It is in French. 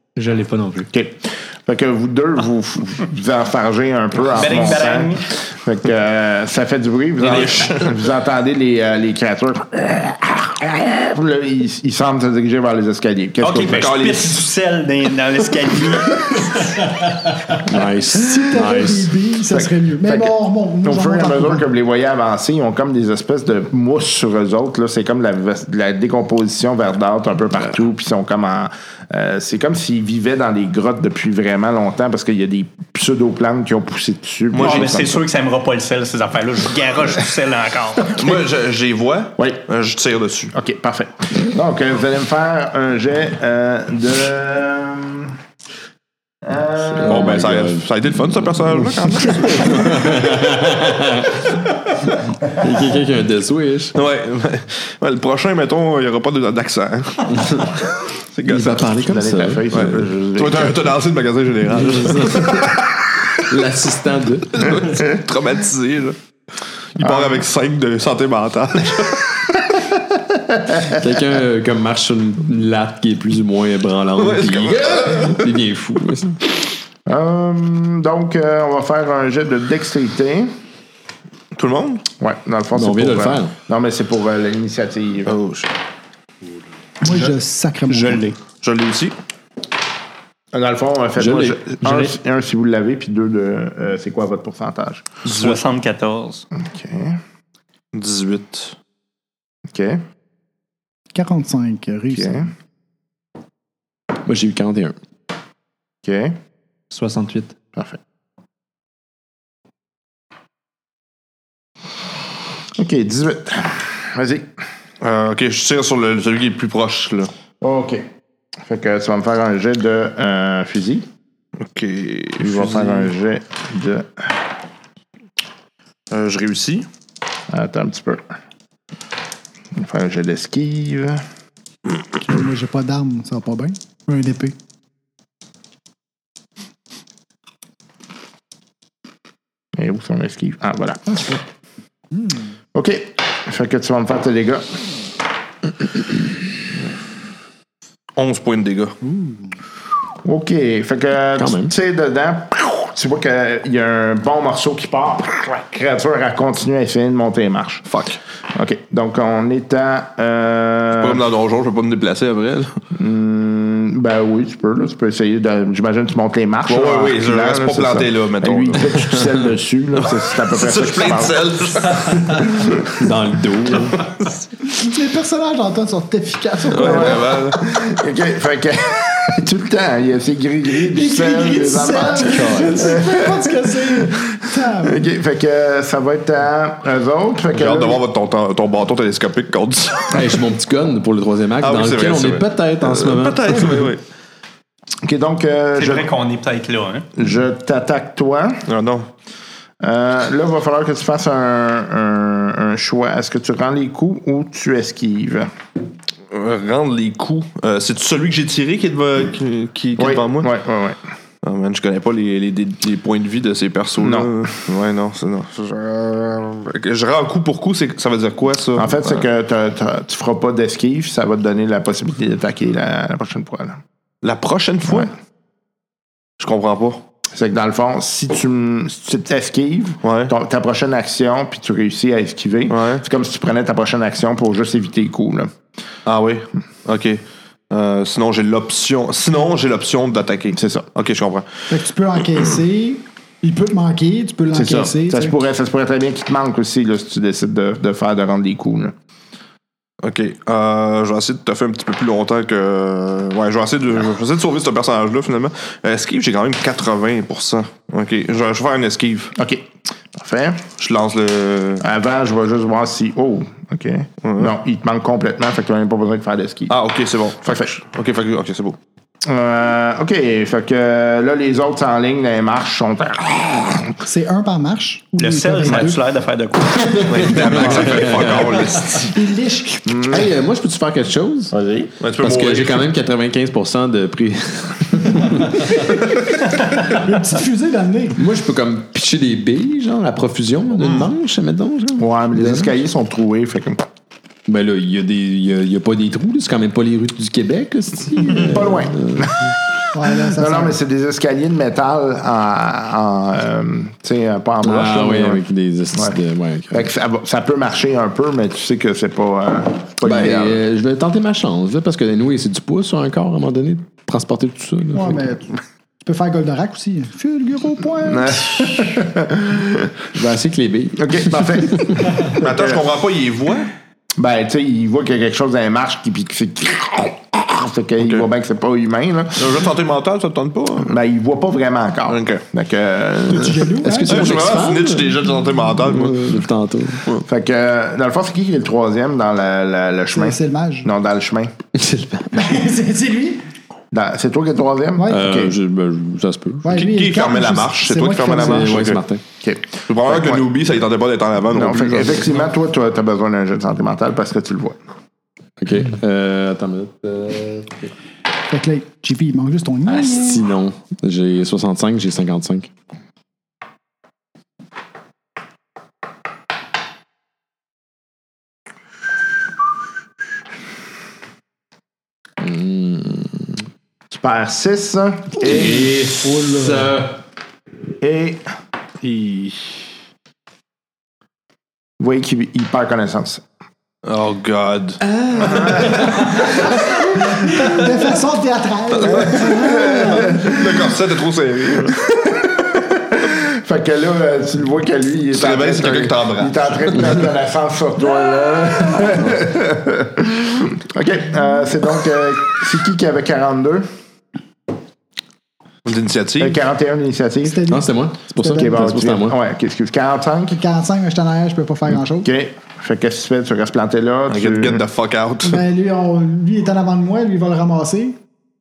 Je l'ai pas non plus. OK. Fait que vous deux, vous vous enfargez un peu en Bading, montant. bading. Fait que euh, ça fait du bruit. Vous, en- vous entendez les, euh, les créatures. Là, ils, ils semblent se diriger vers les escaliers. Qu'est-ce que Ok, vous ben, faites? je pisse du sel dans, dans l'escalier. Nice. Si t'avais nice. des billes, ça serait mieux. Mais fait que- bon, on remonte. Nous, Au je fur et remonte à en mesure courant. que vous les voyez avancer, ils ont comme des espèces de mousse sur eux autres. là. C'est comme la, ves- la décomposition verdâtre un peu partout. Puis ils sont comme en- euh, c'est comme s'ils vivaient dans les grottes depuis vraiment longtemps parce qu'il y a des pseudo-plantes qui ont poussé dessus. Moi, Puis mais ils sont c'est comme- sûr que ça aimera pas le sel, ces affaires-là. Je garoche du sel encore. Moi, je, je les vois. Oui. Euh, Je tire dessus. OK, parfait. Donc, euh, vous allez me faire un jet euh, de. Euh, Bon, ben, my ça, a- God. ça a été le fun, ce personnage-là, quand même. Il y a quelqu'un qui a un death wish. ouais, ouais. Ouais, Le prochain, mettons, il n'y aura pas de- d'accent. hein. c'est Il gosse. va parler comme Donnez ça. ta feuille, s'il euh, vous plaît, je- Toi, t'as t'as dansé le magasin général. L'assistant de. Traumatisé, là. Ah. Il part avec 5 de santé mentale. Quelqu'un euh, comme marche sur une latte qui est plus ou moins ébranlante. Ouais, c'est puis- il devient fou. ouais, ça. Euh, donc, euh, on va faire un jet de dextérité. Tout le monde? Ouais, dans le fond, Mais c'est on pour. vient de le euh, faire. Oh. Non, mais c'est pour euh, l'initiative. Moi, je sacrement. Je l'ai. Je l'ai aussi. Dans le fond, euh, faites-moi l'ai. je- un, un si vous l'avez, puis deux de. euh, c'est quoi votre pourcentage? 74. OK. 18. OK. 45, OK. réussi. Moi, j'ai eu 41. OK. 68. Parfait. OK, 18. Vas-y. Euh, ok, je tire sur le, celui qui est le plus proche, là. OK. Fait que tu vas me faire un jet de euh, fusil. Ok. Puis je vais faire un jet de. Euh, je réussis. Attends un petit peu. Je vais faire un jet d'esquive. Moi, j'ai pas d'arme, ça va pas bien. Un d'épée. Et où sont mes esquives? Ah, voilà. OK. Fait que tu vas me faire tes dégâts. 11 points de dégâts. OK. Fait que Quand tu même. tires dedans. Tu vois qu'il y a un bon morceau qui part. La créature, elle continue à essayer de monter les marches. Fuck. OK. Donc, on est à. Pas Euh, comme dans le donjon, je peux pas me déplacer après. là. hmm, ben oui, tu peux. Là, tu peux essayer. de- J'imagine que tu montes les marches. Ouais, là, ouais, en oui, je reculant, reste pas c'est planté, là, mettons, Lui, là. il fait du sel dessus. là, C'est c'est à peu près ça. Ça, je qui se plein de passe. sel. Dans le dos. là. Les personnages, j'entends, sont efficaces. Ouais, vraiment, là. OK, fait que. Tout le temps, il y a ces gris-gris du sel, des affaires. OK, fait que euh, ça va être à eux autres. Fait que J'ai hâte de là, voir votre- ton, ton- ton bâton télescopique contre ça. Hey, J'ai mon petit gun pour le troisième acte Ah oui, dans c'est lequel vrai, on c'est est vrai. peut-être en ce moment. Peut-être, oui, oui. OK, donc euh, C'est je, vrai qu'on est peut-être là. Hein? je t'attaque toi. Ah non. Euh, là, il va falloir que tu fasses un, un- un choix. Est-ce que tu rends les coups ou tu esquives? Euh, Rendre les coups. Euh, C'est-tu celui que j'ai tiré qui est devant, qui, qui- qui est oui, devant moi? Oui, oui, oui. Ah man, je connais pas les, les- les- les points de vie de ces persos-là. Non. Ouais, non, c'est non. Je, euh, je rends coup pour coup, c'est- ça veut dire quoi, ça? En fait, c'est que t'as- t'as- tu feras pas d'esquive, ça va te donner la possibilité d'attaquer la, la prochaine fois. là. La prochaine fois? Ouais. Je comprends pas. C'est que dans le fond, si tu, m- si tu t'esquives, Ouais. ton- ta prochaine action, puis tu réussis à esquiver, Ouais. c'est comme si tu prenais ta prochaine action pour juste éviter le coup. Là. Ah oui? OK. Euh, sinon, j'ai l'option... Sinon, j'ai l'option d'attaquer. C'est ça. OK, je comprends. Fait que tu peux encaisser. Il peut te manquer, tu peux C'est ça. l'encaisser. Ça tu se, sais. pourrait, ça se pourrait très bien qu'il te manque aussi là, si tu décides de, de faire, de rendre les coups. là. OK. Euh, je vais essayer de te faire un petit peu plus longtemps que... Ouais, je vais essayer de, je vais essayer de sauver ce personnage-là, finalement. Euh, esquive, j'ai quand même 80 OK. Je vais, je vais faire une esquive. OK. Parfait. Je lance le... Avant, je vais juste voir si. Oh, OK. Non, il te manque complètement, fait que tu n'as même pas besoin de faire d'esquive. Ah, OK, c'est bon. Fait que- Parfait. OK, fait que- OK, c'est beau. Euh, OK, fait que euh, là, les autres sont en ligne, les marches sont. C'est un par marche. ou Le il peut sel, faire ça a deux? tu l'air de faire de quoi? Évidemment que ça fait fuck all, esti. Il liche. Hey, euh, moi, je peux-tu faire quelque chose? Vas-y. Ouais, tu peux Parce que mourir. j'ai quand même 95% de prix. Une petite fusée dans le nez. Moi, je peux comme pitcher des billes, genre, à profusion, d'une Mm. manche, mettons. Genre. Ouais, mais les escaliers sont troués, fait que. Ben là, il y a des. Il y a- il y a pas des trous, là. c'est quand même pas les rues du Québec, là, c'est-tu? Euh, Pas loin. Ouais, là, ça Non, non, sent- mais c'est des escaliers de métal en. en, euh, tu sais, euh, pas en broche. Ah là, oui, mais, avec des hosties Ouais. de- ouais, ok. Fait que ça, va- ça peut marcher un peu, mais tu sais que c'est pas, euh, pas Ben, l'idéal. euh, je vais tenter ma chance, là, parce que nous, c'est du poids sur un corps à un moment donné, de transporter tout ça. là. Ouais, Fait que- mais tu peux faire Goldorak aussi. Fulgure au point. Je vais essayer Ben, que les billes. OK, parfait. Mais attends, je comprends pas, il les voit? ben, tu sais, il voit qu'il y a quelque chose dans les marches qui. puis que c'est- Fait qu'il voit bien que c'est pas humain, là. Je vais tenter mental, ça te tente pas? hein? Ben, il voit pas vraiment encore. OK. Fait que, euh, Tu jaloux, Est-ce hein? Je que c'est mon suis vraiment ex-femme? fini, je suis déjà de santé mentale, moi. Euh, depuis tantôt. fait que, euh, dans le fond, c'est qui qui est le troisième dans la- la- le chemin? C'est- C'est le mage. Non, dans le chemin. c'est c'est lui? Dans- C'est toi qui es le troisième? Ouais. Euh, Ok. je- ben, je- ça se peut. Ouais, Qui- lui, qui il calme, fermait la je- marche? C'est c'est toi moi qui fermais la ferme marche? C'est- ouais, ok. c'est Martin. OK. C'est probablement que Ouais. le newbie, ça lui tentait pas d'être en avant non, Non, plus. fait que, genre. effectivement, toi, tu as besoin d'un jeu de santé mentale parce que tu le vois. OK. Euh, attends une minute. Euh, Fait que là, JP, il manque juste ton Ah, nez. hein. si, non. J'ai 65, j'ai 55. Tu perds 6 et, Et euh, ça... et Hi. vous voyez qu'il il perd connaissance. Oh God. Ah, De façon théâtrale. Le corset est trop serré. Fait que là, euh, tu le vois que lui, il est, Tu te en, réveilles, train c'est de- quelqu'un qui t'embrasse. il est en train de perdre connaissance sur toi, là. OK, euh, c'est donc... euh, c'est qui qui avait 42? Euh, L'initiative. 41 d'initiative? C'était lui. Non, c'est moi. C'est pour ça C'est que Ok, bon, c'est pour tu ça, viens- moi. Ouais, ok, excuse. 45? 45, mais je suis en arrière, je peux pas faire grand-chose. OK. Fait que qu'est-ce que tu fais? Tu restes planté là? Tu... Get, get the fuck out. Ben, lui, on- lui, il est en avant de moi, lui, il va le ramasser.